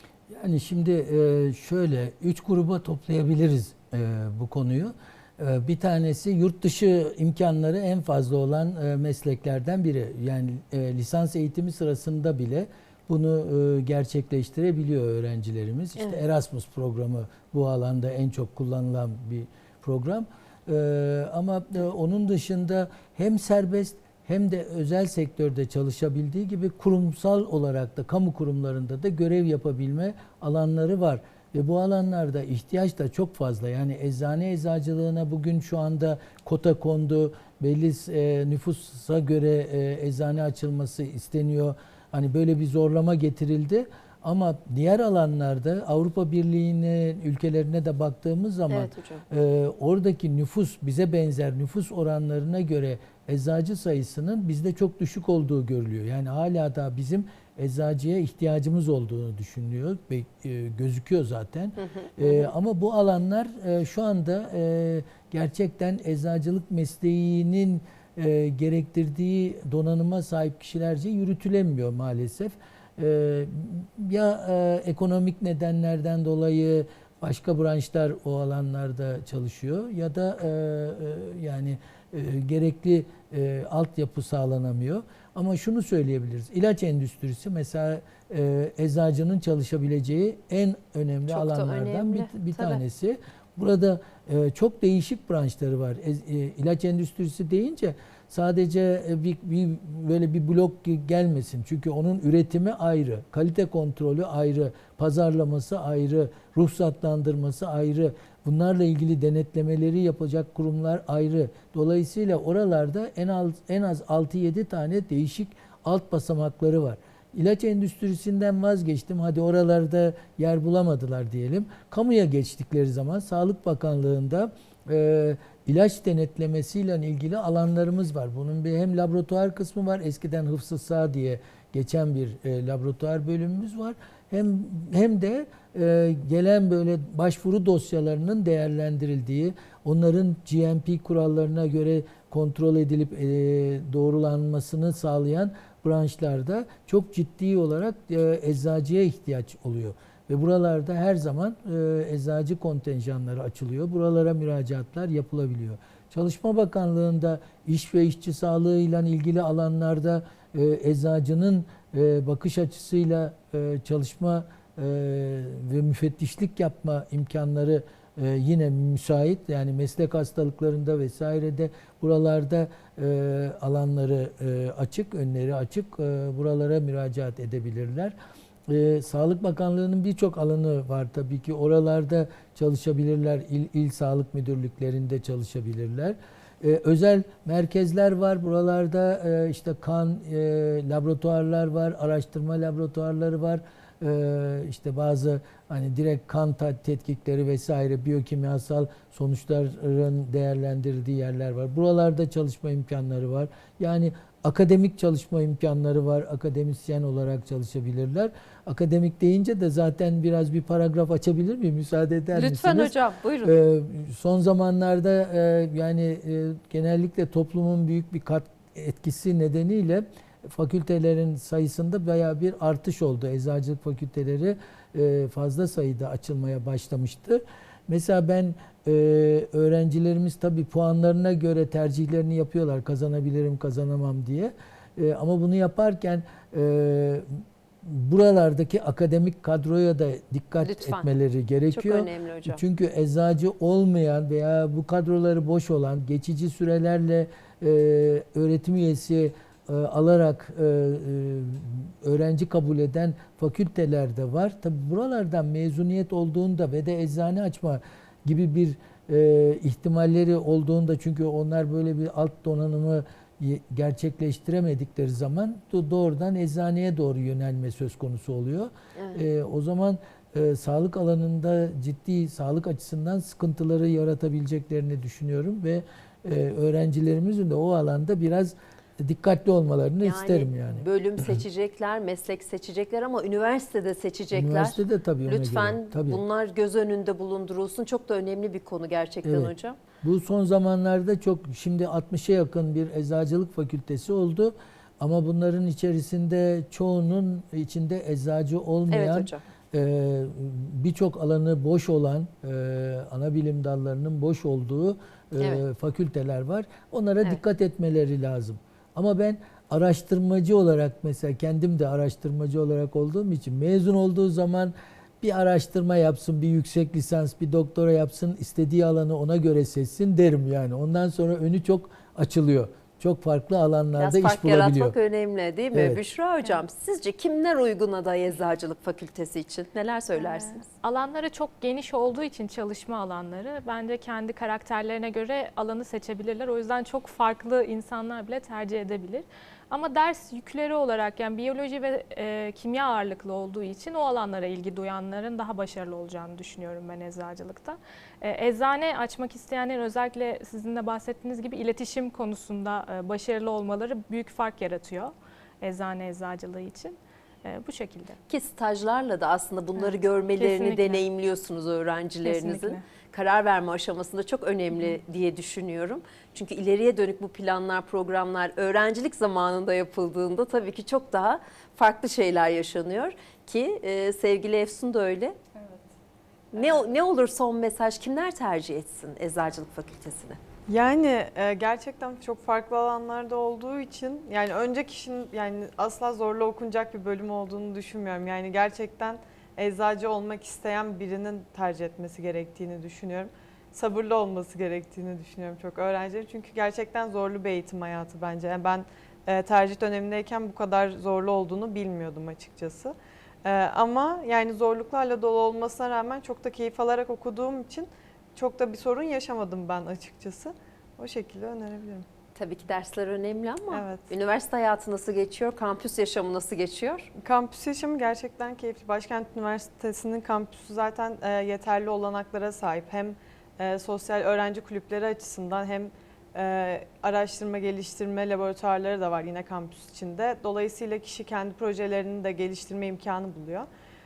Yani şimdi e, şöyle üç gruba toplayabiliriz e, bu konuyu. E, Bir tanesi yurt dışı imkanları en fazla olan e, mesleklerden biri. Yani e, lisans eğitimi sırasında bile bunu e, gerçekleştirebiliyor öğrencilerimiz. İşte Evet. Erasmus programı bu alanda en çok kullanılan bir program. E, Ama e, onun dışında hem serbest hem de özel sektörde çalışabildiği gibi kurumsal olarak da kamu kurumlarında da görev yapabilme alanları var. Ve bu alanlarda ihtiyaç da çok fazla. Yani eczane eczacılığına bugün şu anda kota kondu. Belli e, nüfusa göre e, eczane açılması isteniyor. Hani böyle bir zorlama getirildi. Ama diğer alanlarda Avrupa Birliği'nin ülkelerine de baktığımız zaman Evet ee, oradaki nüfus bize benzer nüfus oranlarına göre eczacı sayısının bizde çok düşük olduğu görülüyor. Yani hala da bizim eczacıya ihtiyacımız olduğunu düşünülüyor ve e, gözüküyor zaten. Ee, ama bu alanlar e, şu anda e, gerçekten eczacılık mesleğinin e, gerektirdiği donanıma sahip kişilerce yürütülemiyor maalesef. Ee, ya e, ekonomik nedenlerden dolayı başka branşlar o alanlarda çalışıyor ya da e, e, yani e, gerekli e, altyapı sağlanamıyor. Ama şunu söyleyebiliriz. İlaç endüstrisi mesela e, eczacının çalışabileceği en önemli Çok da alanlardan önemli, bir, bir tabii. tanesi. Burada e, çok değişik branşları var. E, e, ilaç endüstrisi deyince sadece e, bir, bir böyle bir blok gelmesin. Çünkü onun üretimi ayrı, kalite kontrolü ayrı, pazarlaması ayrı, ruhsatlandırması ayrı. Bunlarla ilgili denetlemeleri yapacak kurumlar ayrı. Dolayısıyla oralarda en az en az 6-7 tane değişik alt basamakları var. İlaç endüstrisinden vazgeçtim. Hadi oralarda yer bulamadılar diyelim. Kamuya geçtikleri zaman Sağlık Bakanlığı'nda e, ilaç denetlemesiyle ilgili alanlarımız var. Bunun bir hem laboratuvar kısmı var. Eskiden Hıfzı Sağ diye geçen bir e, laboratuvar bölümümüz var. Hem hem de e, gelen böyle başvuru dosyalarının değerlendirildiği, onların GMP kurallarına göre kontrol edilip e, doğrulanmasını sağlayan branşlarda çok ciddi olarak e, eczacıya ihtiyaç oluyor. Ve buralarda her zaman e, eczacı kontenjanları açılıyor. Buralara müracaatlar yapılabiliyor. Çalışma Bakanlığı'nda iş ve işçi sağlığıyla ilgili alanlarda e, eczacının e, bakış açısıyla e, çalışma e, ve müfettişlik yapma imkanları e, yine müsait. Yani meslek hastalıklarında vesairede buralarda e, alanları e, açık, önleri açık. E, buralara müracaat edebilirler. E, Sağlık Bakanlığı'nın birçok alanı var tabii ki. Oralarda çalışabilirler. İl, il sağlık müdürlüklerinde çalışabilirler. E, özel merkezler var. Buralarda e, işte kan e, laboratuvarlar var, araştırma laboratuvarları var. E, işte bazı hani direkt kan tetkikleri vesaire biyokimyasal sonuçların değerlendirildiği yerler var. Buralarda çalışma imkanları var. Yani akademik çalışma imkanları var. Akademisyen olarak çalışabilirler. Akademik deyince de zaten biraz bir paragraf açabilir miyim? Müsaade eder Lütfen misiniz? hocam buyurun. Ee, son zamanlarda e, yani e, genellikle toplumun büyük bir kat etkisi nedeniyle fakültelerin sayısında bayağı bir artış oldu. Eczacılık fakülteleri e, fazla sayıda açılmaya başlamıştı. Mesela ben e, öğrencilerimiz tabii puanlarına göre tercihlerini yapıyorlar. Kazanabilirim, kazanamam diye. E, ama bunu yaparken e, buralardaki akademik kadroya da dikkat Lütfen. etmeleri Çok gerekiyor. önemli hocam. Çünkü eczacı olmayan veya bu kadroları boş olan geçici sürelerle e, öğretim üyesi e, alarak e, e, öğrenci kabul eden fakülteler de var. Tabi buralardan mezuniyet olduğunda ve de eczane açma gibi bir e, ihtimalleri olduğunda çünkü onlar böyle bir alt donanımı gerçekleştiremedikleri zaman do- doğrudan eczaneye doğru yönelme söz konusu oluyor. Evet. E, o zaman e, sağlık alanında ciddi sağlık açısından sıkıntıları yaratabileceklerini düşünüyorum ve e, öğrencilerimizin de o alanda biraz dikkatli olmalarını isterim yani. Bölüm seçecekler, meslek seçecekler ama üniversitede seçecekler. Üniversitede tabii ona Lütfen göre. Tabii. bunlar göz önünde bulundurulsun. Çok da önemli bir konu gerçekten Evet. hocam. Bu son zamanlarda çok şimdi 60'a yakın bir eczacılık fakültesi oldu. Ama bunların içerisinde çoğunun içinde eczacı Evet olmayan hocam. e, birçok alanı boş olan e, ana bilim dallarının boş olduğu e, Evet. fakülteler var. Onlara Evet. dikkat etmeleri lazım. Ama ben araştırmacı olarak mesela kendim de araştırmacı olarak olduğum için mezun olduğu zaman bir araştırma yapsın, bir yüksek lisans, bir doktora yapsın, istediği alanı ona göre seçsin derim yani. Ondan sonra önü çok açılıyor. Çok farklı alanlarda Biraz iş fark bulabiliyor. yaratmak önemli değil mi? Evet. Büşra hocam sizce kimler uygun aday eczacılık fakültesi için? Neler söylersiniz? Alanları çok geniş olduğu için çalışma alanları bence kendi karakterlerine göre alanı seçebilirler. O yüzden çok farklı insanlar bile tercih edebilir. Ama ders yükleri olarak yani biyoloji ve e, kimya ağırlıklı olduğu için o alanlara ilgi duyanların daha başarılı olacağını düşünüyorum ben eczacılıkta. E, eczane açmak isteyenlerin özellikle sizin de bahsettiğiniz gibi iletişim konusunda e, başarılı olmaları büyük fark yaratıyor eczane eczacılığı için. E, bu şekilde. Ki stajlarla da aslında bunları Evet, görmelerini kesinlikle. deneyimliyorsunuz öğrencilerinizin. Kesinlikle. Karar verme aşamasında çok önemli diye düşünüyorum. Çünkü ileriye dönük bu planlar, programlar öğrencilik zamanında yapıldığında tabii ki çok daha farklı şeyler yaşanıyor. Ki e, sevgili Efsun da öyle. Ne, ne olur son mesaj kimler tercih etsin eczacılık fakültesini? Yani e, gerçekten çok farklı alanlarda olduğu için yani önce kişinin yani asla zorla okunacak bir bölüm olduğunu düşünmüyorum. Yani gerçekten eczacı olmak isteyen birinin tercih etmesi gerektiğini düşünüyorum. Sabırlı olması gerektiğini düşünüyorum çok öğrencilerin. Çünkü gerçekten zorlu bir eğitim hayatı bence. Yani ben e, tercih dönemindeyken bu kadar zorlu olduğunu bilmiyordum açıkçası. E, ama yani zorluklarla dolu olmasına rağmen çok da keyif alarak okuduğum için çok da bir sorun yaşamadım ben açıkçası. O şekilde önerebilirim. Tabii ki dersler önemli ama Evet. üniversite hayatı nasıl geçiyor? Kampüs yaşamı nasıl geçiyor? Kampüs yaşamı gerçekten keyifli. Başkent Üniversitesi'nin kampüsü zaten e, yeterli olanaklara sahip. Hem e, sosyal öğrenci kulüpleri açısından hem e, araştırma geliştirme laboratuvarları da var yine kampüs içinde. Dolayısıyla kişi kendi projelerini de geliştirme imkanı buluyor.